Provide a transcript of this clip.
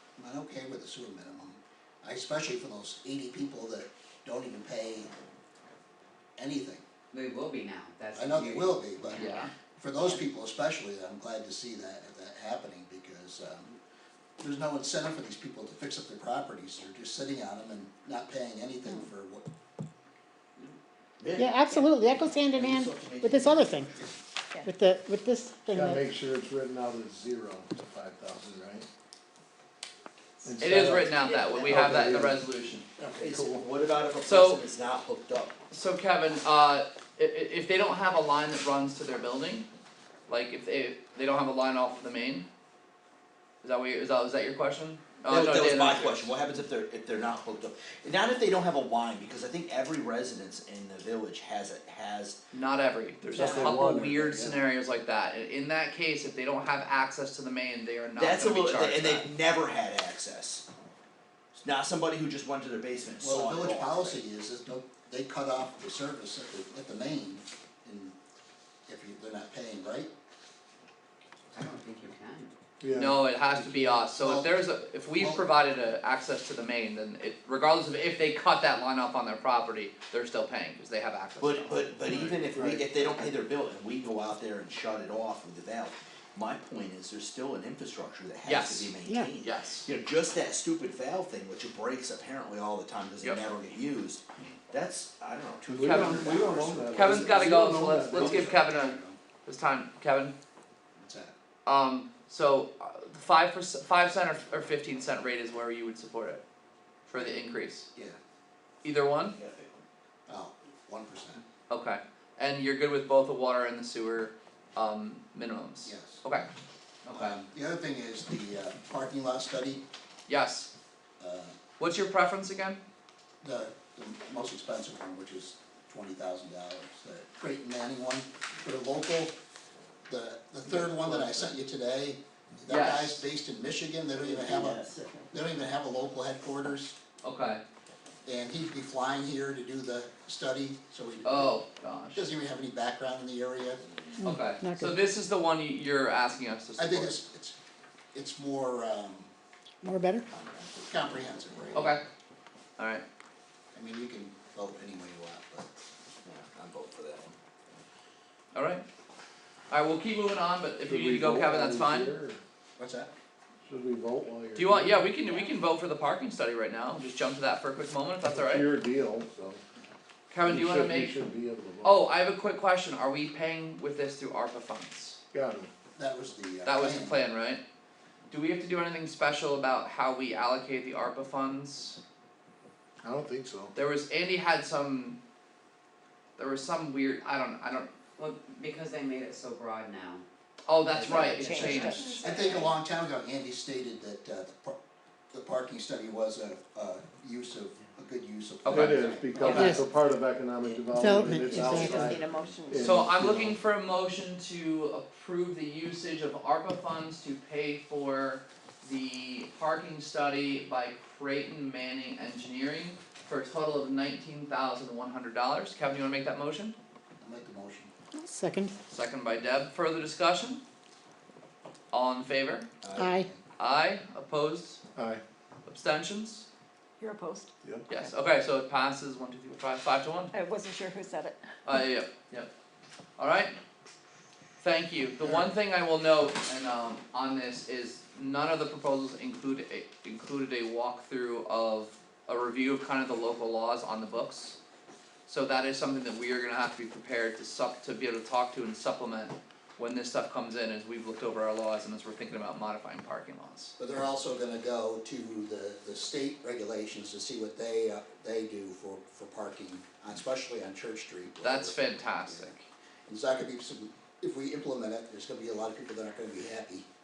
I'm okay with the sewer minimum, I especially for those eighty people that don't even pay anything. They will be now, that's. I know the they beauty. will be, but Yeah, for those people especially, I'm glad to see that, that happening, because, um, there's no incentive for these people to fix up their properties, they're just sitting on them and not paying anything for what, Yeah, absolutely, that goes hand in hand with this other thing, with the, with this thing Gotta that, make sure it's written out as zero to five thousand, right? it Instead is of- written out that way, we have that in the Okay, yeah. resolution. Okay, Is, cool. what about if a So- person is not hooked up? So Kevin, uh, i- i- if they don't have a line that runs to their building, like if they, they don't have a line off of the main? Is that what, you- is that, is that your question? Uh, That was- no, that was Dan, my that's yours. question, what happens if they're, if they're not hooked up? Not if they don't have a line, because I think every residence in the village has it, has, Not every, there's a Just the couple one or weird the- yeah. scenarios like that, in, in that case, if they don't have access to the main, they are not that's a gonna be little, charged and that. they've never had access. It's Not somebody who just went to their basement and well, saw it the all. village policy is, is no, they cut off the service at the, at the main, and if you, they're not paying, right? I don't think you can. Yeah. No, it has to be us, so Well- if there's a, if we've well- provided a access to the main, then it, regardless of if they cut that line off on their property, they're still paying, cause they have access. to But it. but but even if we, Right. if they don't pay their bill and we go out there and shut it off with the valve, my point is there's still an infrastructure that has to be Yes. maintained. Yeah. Yes, You know, just that stupid valve thing, which breaks apparently all the time, doesn't Yep. never get used, that's, I don't know, two, We three Kevin- don't, hundred we don't dollars. own that. Kevin's We gotta go, don't so own let's that let's building. give Kevin a, it's time, Kevin, What's that? um, so, uh, the five percent, five cent or or fifteen cent rate is where you would support it. For the increase, Yeah, either one? oh, one percent, Okay, and you're good with both the water and the sewer um minimums? yes. Okay, okay, Um, the other thing is the uh, parking lot study, yes, uh, what's your preference again? the, the most expensive one, which is twenty thousand dollars, the Creighton Manning one, for the local. The, the third one that I sent you today, that Yes. guy's based in Michigan, they don't even have a, they don't even have a local headquarters. Okay, And he'd be flying here to do the study, so he oh gosh, doesn't even have any background in the area. okay, not so good. this is the one you you're asking us to I support? think it's, it's, it's more, um, more better, comprehensive, right? Okay, alright, I mean, you can vote any way you want, but. Yeah, I'm voting for that one. alright. Alright, we'll keep moving on, but if you Should need to we go, vote Kevin, while that's you're fine. here, or What's that? Should we vote while you're? Do you want, yeah, we can, we can vote for the parking study right now, just jump to that for a quick moment, if that's It's alright. your deal, so. Kevin, do you wanna should- make, should be able to vote. oh, I have a quick question, are we paying with this through ARPA funds? Got it. That was the uh, That was the plan, right? Do we have to do anything special about how we allocate the ARPA funds? I don't think so. There was, Andy had some. There was some weird, I don't, I don't, Well, because they made it so broad now, oh, that's Yeah, right, it it changed. changed, I think a long time ago, Andy stated that uh the par- the parking study was a a use of, a good use of. Okay. It is, because Okay. it's a part of economic development, Development, it's exactly. Just outside. need a motion. Yeah. So I'm Yeah. looking for a motion to approve the usage of ARPA funds to pay for the parking study by Creighton Manning Engineering for a total of nineteen thousand one hundred dollars. Kevin, you wanna make that motion? I'll Make the motion. second, Second by Deb, further discussion? All in favor? aye, Aye, opposed, Aye, abstentions? You're opposed? yep. Yes, okay, so it passes one, two, three, four, five, five to one, I wasn't sure who said it. uh, yeah, yeah, alright? Thank you, the one thing I will note and um on this is none of the proposals include a included a walkthrough of a review of kind of the local laws on the books. So that is something that we are gonna have to be prepared to sup, to be able to talk to and supplement when this stuff comes in, as we've looked over our laws and as we're thinking about modifying parking laws. But they're also gonna go to the the state regulations to see what they uh they do for for parking, on- especially on Church Street. where That's we're- fantastic. There's not gonna be some, if we implement it, there's gonna be a lot of people that aren't gonna be happy.